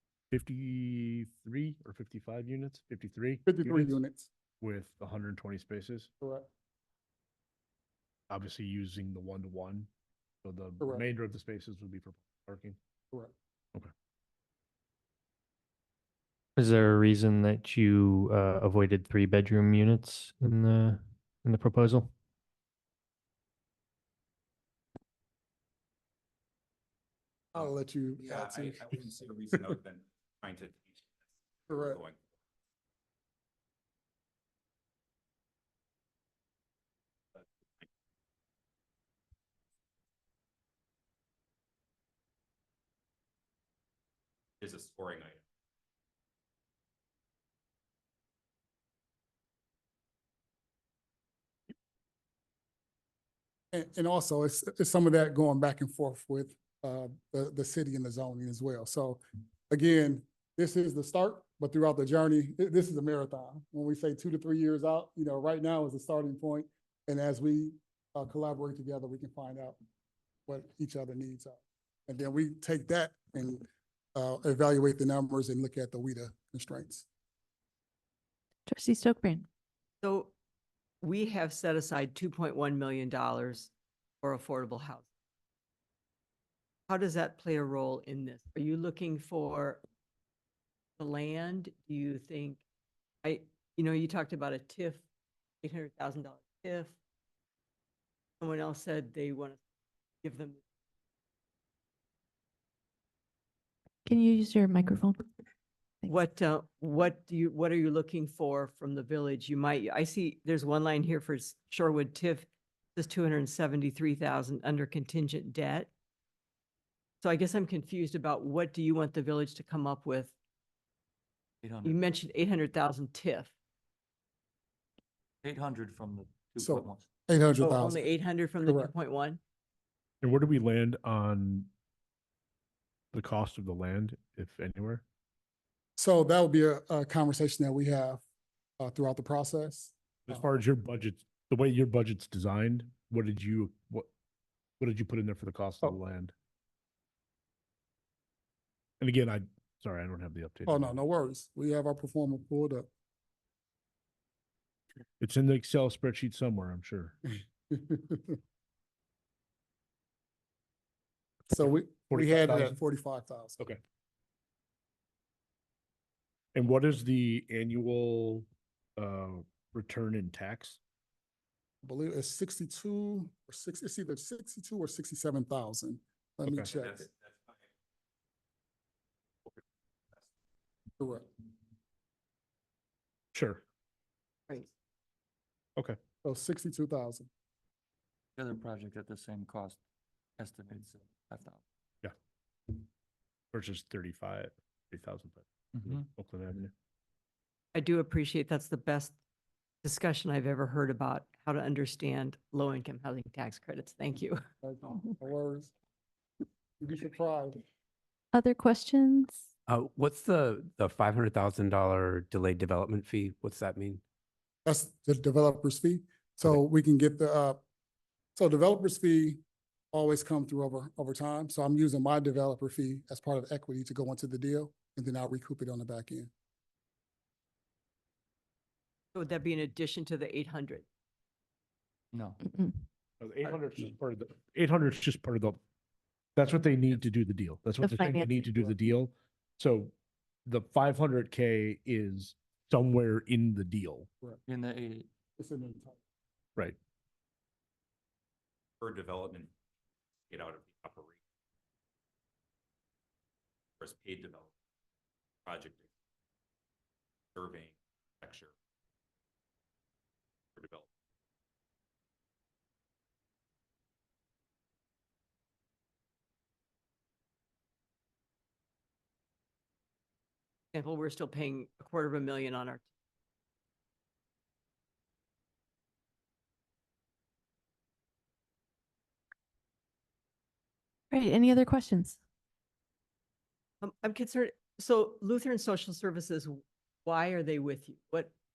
fifty-three or fifty-five units, fifty-three? Fifty-three units units, With hundred and twenty spaces, correct, obviously using the one-to-one. So the Correct. remainder of the spaces would be for parking. correct. Is there a reason that you uh, avoided three bedroom units in the in the proposal? I'll let you Yeah, add I, some, I wouldn't see a reason other than trying to. correct. going. Is a scoring item. And, and also it's, it's some of that going back and forth with, uh, the, the city and the zoning as well. So again, this is the start, but throughout the journey, thi- this is a marathon. When we say two to three years out, you know, right now is the starting point, And as we, uh, collaborate together, we can find out what each other needs are. And then we take that and, uh, evaluate the numbers and look at the WIDA constraints. Trustee Stokbrand. So we have set aside two point one million dollars for affordable housing. How does that play a role in this? Are you looking for the land? Do you think, I, you know, you talked about a TIF, eight hundred thousand dollar TIF. Someone else said they want to give them Can you use your microphone? Thanks. What, uh, what do you, what are you looking for from the village? You might, I see, there's one line here for S- Shorewood TIF, this two hundred and seventy-three thousand under contingent debt. So I guess I'm confused about what do you want the village to come up with? You mentioned eight hundred thousand TIF, Eight hundred from the two So- point one. Eight hundred Oh, only thousand. eight hundred from the two Correct. point one? And where do we land on the cost of the land, if anywhere? So that would be a, a conversation that we have, uh, throughout the process. As Oh. far as your budget, the way your budget's designed, what did you, what, what did you put in there for the cost Oh. of the land? And again, I, sorry, I don't have the update. Oh, on no, that. no worries. We have our performer pulled up. It's in the Excel spreadsheet somewhere, I'm sure. So we, we had it at 45,000. forty-five thousand. Okay. And what is the annual, uh, return in tax? I believe it's sixty-two or six, it's either sixty-two or sixty-seven thousand. Let me Okay. check. That's, that's my Correct. Sure. Right. So sixty-two thousand. The other project at the same cost estimates at five thousand. Versus thirty-five, thirty thousand, Mm-hmm. Mm-hmm. Oakland Avenue. I do appreciate that's the best discussion I've ever heard about how to understand low-income housing tax credits. Thank you. Mm-hmm. No worries. You get your pride. Other questions? Uh, what's the, the five hundred thousand dollar delayed development fee? What's that mean? That's the developer's fee. So we can get the, uh, so developer's fee always come through over, over time. So I'm using my developer fee as part of equity to go into the deal and then I'll recoup it on the back end. Would that be in addition to the eight hundred? No. Mm-mm. Eight hundred's just part of the, eight hundred's just part of the, that's what they need to do the deal. That's what The they think they financing need to do for the deal. So the five hundred K is somewhere in the deal. In the eight, It's in the entire- per development, get out of the operation. First paid development, project, surveying, lecture. For development. example, we're still paying a quarter of a million on our. Right, any other questions? Um, I'm concerned, so Lutheran Social Services, why are they with you? What,